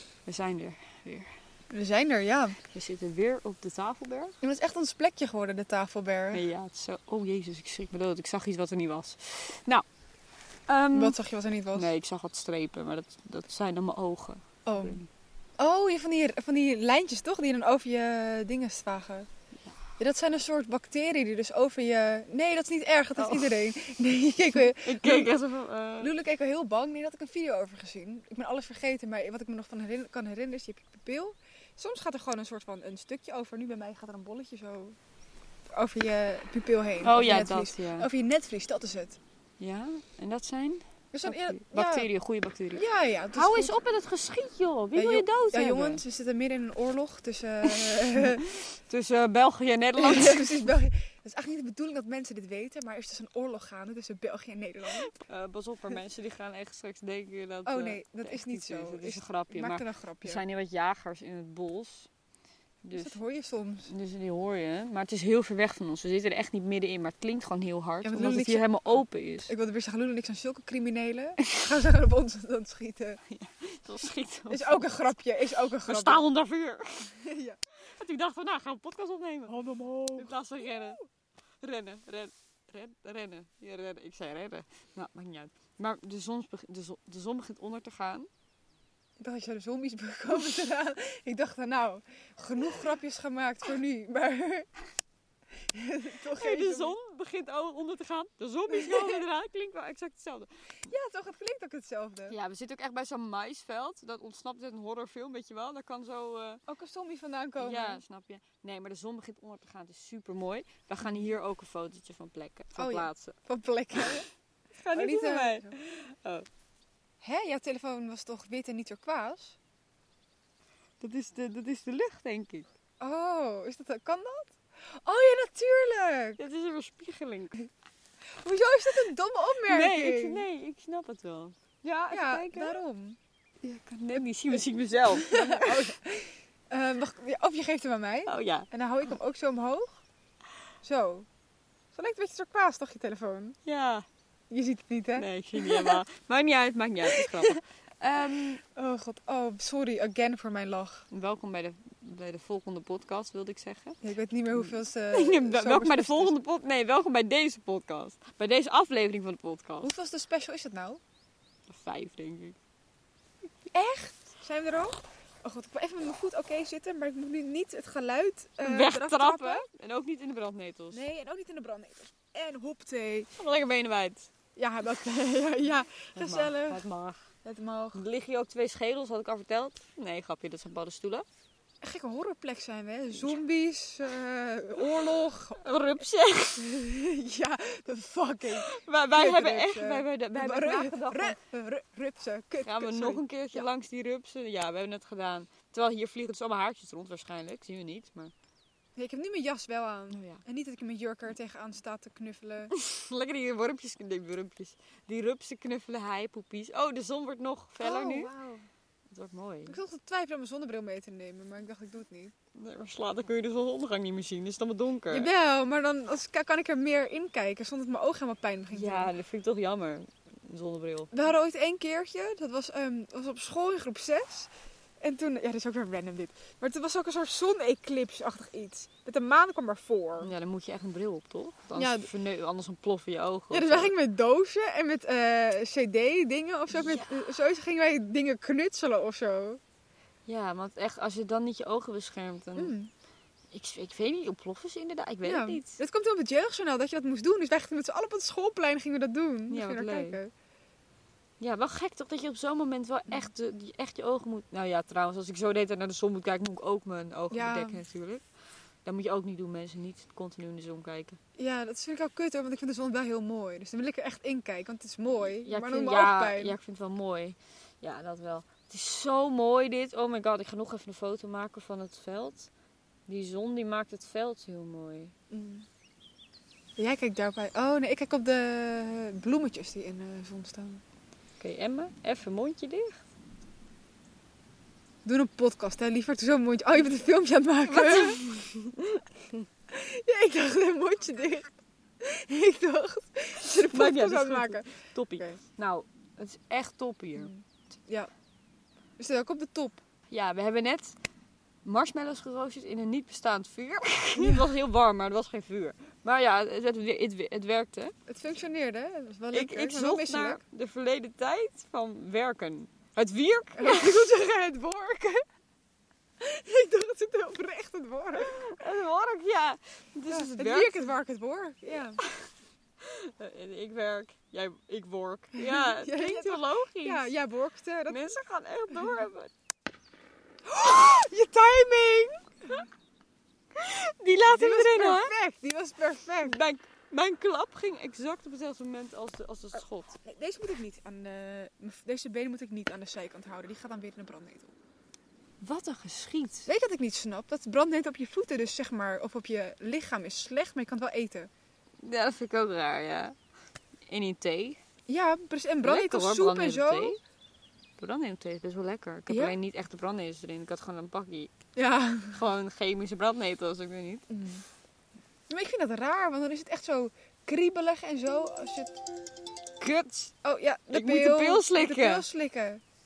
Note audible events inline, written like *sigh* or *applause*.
We zijn er weer. We zijn er, ja. We zitten weer op de tafelberg. Het is echt ons plekje geworden, de tafelberg. Nee, ja, het is zo... Oh jezus, ik schrik me dood. Ik zag iets wat er niet was. Nou. ehm, Wat zag je wat er niet was? Nee, ik zag wat strepen, maar dat, dat zijn dan mijn ogen. Oh, oh je- van, die, van die lijntjes toch, die dan over je dingen zwagen. Ja, dat zijn een soort bacteriën die dus over je... Nee, dat is niet erg, dat is Oh. iedereen. *laughs* Nee, je keek weer... Ik keek echt even... eh, Loele keek wel heel bang. Nee, daar had ik een video over gezien. Ik ben alles vergeten, maar wat ik me nog van herinner- kan herinneren is, je hebt je pupil. Soms gaat er gewoon een soort van een stukje over. Nu bij mij gaat er een bolletje zo over je pupil heen. Oh over je ja, netvlies. dat ja. Over je netvlies, dat is het. Ja, en dat zijn? Dus dan, ja, Bacteriën, Bacteriën, goede bacteriën. Ja, ja. het is Hou goed. eens op met het geschiet, joh. Wie Ja, wil je dood Ja, hebben? jongens, we zitten midden in een oorlog *laughs* tussen... eh, *laughs* Tussen eh, België en Nederland. ja, precies België. Het is eigenlijk niet de bedoeling dat mensen dit weten, maar er is dus een oorlog gaande tussen België en Nederland. Eh, pas op, maar mensen die gaan echt straks denken dat... Oh eh, nee, dat er is echt niet iets zo. Dat Is- is een grapje. Ik maak Maar er een er grapje. zijn hier wat jagers in het bos. Dus Dus, dat hoor je *laughs* soms. dus die hoor je. Maar het is heel ver weg van ons. We zitten er echt niet middenin, maar het klinkt gewoon heel hard. Ja, maar omdat Lulu, het ik hier helemaal open is. Ik wilde weer zeggen, Lulu en ik zijn zulke criminelen. *laughs* Gaan ze gewoon op ons aan het *laughs* schieten. *laughs* Dat schiet op. Is *laughs* ook een grapje, is ook een We grapje. staan onder vuur. *laughs* *laughs* ja. En toen dachten we, nou gaan we een podcast opnemen. Hand omhoog. In plaats van rennen. Rennen, rennen. Ren, rennen. Ja, rennen. Ik zei rennen. Nou, maakt niet uit. Maar de zon, beg- de zon, de zon begint onder te gaan. Ik dacht, als je de zombies komen eraan. Ik dacht, nou, genoeg grapjes gemaakt voor nu. Maar... *laughs* toch Hey, geen de zombies. zon begint al onder te gaan. De zombies komen *laughs* eraan. Klinkt wel exact hetzelfde. Ja, toch, het klinkt ook hetzelfde. Ja, we zitten ook echt bij zo'n maïsveld. Dat ontsnapt uit een horrorfilm, weet je wel. Dat kan zo... eh, Ook een zombie vandaan komen. Ja, snap je. Nee, maar de zon begint onder te gaan. Het is super mooi. We gaan hier ook een fotootje van plekken, van Oh ja. plaatsen. Van plekken. Ga Oh, eh, niet naar mij. zo. Oh. Hè, jouw telefoon was toch wit en niet turquoise? Dat is, de, dat is de lucht, denk ik. Oh, is dat, kan dat? Oh ja, natuurlijk! Dat is een weerspiegeling. Hoezo is dat een domme opmerking? Nee ik, nee, ik snap het wel. Ja, even Ja, kijken. daarom. Ja, ik kan het net niet zien, maar zie ik mezelf. Eh, mag, ik- of je geeft hem aan mij. *laughs* oh ja. En dan hou ik hem ook zo omhoog. Zo. Zo lijkt het een beetje turquoise, toch, je telefoon? Ja. Je ziet het niet, hè? Nee, ik zie het niet helemaal. Maakt niet uit, maakt niet uit. Het is *laughs* grappig. Ehm, Oh god, oh sorry again voor mijn lach. Welkom bij de, bij de volgende podcast, wilde ik *laughs* zeggen. Ja, ik weet niet meer hoeveel *laughs* ze... welkom bij de volgende podcast. Nee, welkom bij deze podcast. Bij deze aflevering van de podcast. Hoeveelste special is dat nou? Vijf, denk ik. Zijn we er al? Oh god, ik wil even met mijn voet oké zitten, maar ik moet nu niet het geluid eh, eraf trappen. *laughs* Wegtrappen. En ook niet in de brandnetels. Nee, en ook niet in de brandnetels. En hop thee. Allemaal lekker benen wijd. Ja, dat, *laughs* ja, ja, Het Gezellig. mag, Het mag. het mag. Er liggen hier ook twee schedels, had ik al verteld. Nee, grapje, dat zijn paddenstoelen. Een gekke horrorplek zijn we, hè? Zombies, eh, oorlog. *laughs* Een rupsje. ja, de fucking. Maar *laughs* wij Kut, hebben rupsen. echt, wij hebben, wij hebben Ru- nagedacht van, ru- ru- Rupsen, kut. Gaan we kut, nog sorry. een keertje Ja. langs die rupsen? Ja, we hebben het gedaan. Terwijl hier vliegen dus allemaal haartjes rond waarschijnlijk. Zien we niet, maar... Nee, ik heb nu mijn jas wel aan. Nou ja. En niet dat ik in mijn jurk er tegenaan sta te knuffelen. Lekker die wormpjes, nee, wormpjes. Die rupsen knuffelen, hij, poepies. Oh, de zon wordt nog feller Oh, nu. wauw. Het wordt mooi. Ik zat te twijfelen om mijn zonnebril mee te nemen, maar ik dacht ik doe het niet. Nee, maar slaat, dan kun je de zonsondergang niet meer zien. Het is dan wat donker. Jawel, maar dan als, ka- kan ik er meer in kijken zonder dat mijn ogen helemaal pijn ging doen. Ja, dat vind ik toch jammer. Een zonnebril. We hadden ooit één keertje, dat was, ehm, was op school in groep 6. En toen, ja, dit is ook weer random dit. Maar toen was ook een soort zon-eclipse-achtig iets. Met de maan kwam ervoor. Ja, dan moet je echt een bril op, toch? Want Anders, Ja, ja, d- anders ontploffen je ogen. Ja, dus of zo. wij gingen met dozen en met eh, cd-dingen of zo. Met, eh, zoiets gingen wij dingen knutselen of zo. Ja, want echt, als je dan niet je ogen beschermt, dan... Mm. Ik, ik weet niet, ontploffen ze inderdaad? Ik weet Ja. het niet. Dat komt heel op het jeugdjournaal, dat je dat moest doen. Dus wij gingen met z'n allen op het schoolplein gingen we dat doen. Moesten wat we naar leuk. kijken. Ja, wel gek toch dat je op zo'n moment wel echt, de- die- echt je ogen moet... Nou ja, trouwens, als ik zo de hele tijd naar de zon moet kijken, moet ik ook mijn ogen Ja. bedekken natuurlijk. Dat moet je ook niet doen, mensen. Niet continu in de zon kijken. Ja, dat vind ik wel kut hoor, want ik vind de zon wel heel mooi. Dus dan wil ik er echt in kijken, want het is mooi. Ja, maar ik dan vind, doet mijn ja, oogpijn. ja, ik vind het wel mooi. Ja, dat wel. Het is zo mooi dit. Oh my god, ik ga nog even een foto maken van het veld. Die zon die maakt het veld heel mooi. Mm. Jij kijkt daarbij. Oh nee, ik kijk op de bloemetjes die in de zon staan. Oké, Emma, even mondje dicht. Doe een podcast, hè? Liever zo'n mondje. Oh, je bent een filmpje aan het maken. *laughs* ja, ik dacht een mondje dicht. *laughs* ik dacht, ze een Maakt niet uit, podcast aan het Nou, is goed. maken. Toppie. Oké. Nou, het is echt top hier. Ja, We zitten ook op de top. Ja, we hebben net marshmallows geroosterd in een niet bestaand *laughs* vuur. het was heel warm, maar er was geen vuur. Maar ja, het, het, het, het werkte. Het functioneerde. hè? Het was wel Ik, lekker. ik maar wel zocht naar misselijk. de verleden tijd van werken. Het wierk? *laughs* Ik moet zeggen, *laughs* het worken. ik dacht, het zit heel oprecht, het work. Het work, ja. Dus Ja, het, het werk. werk, het work, het work. Ja. Eh, Ik werk, jij, ik *laughs* work. Ja, het Ja, klinkt heel logisch. Ja, jij workte. Dat... Mensen gaan echt door hebben. *laughs* Je timing! Die laten Die we was erin hoor. perfect. Die was perfect. Mijn, mijn klap ging exact op hetzelfde moment als, de, als het schot. Nee, deze moet ik niet aan de... Deze been moet ik niet aan de zijkant houden. Die gaat dan weer in een brandnetel. Wat een geschiet. Weet je dat ik niet snap? Dat brandnetel op je voeten dus, zeg maar, of op je lichaam is slecht, maar je kan het wel eten. Ja, dat vind ik ook raar, ja. In een thee. Ja, precies. En Lekker, brandnetel hoor, soep en zo. thee. Brandnetelthee is best wel lekker. Ik heb Ja? alleen niet echt de brandnetels erin. Ik had gewoon een pakje. Ja. Gewoon chemische brandnetels, ik weet niet. Mm. Maar ik vind dat raar, want dan is het echt zo kriebelig en zo. Als je het... Kut! Oh ja, de Ik moet de pil. pil slikken. De pil slikken.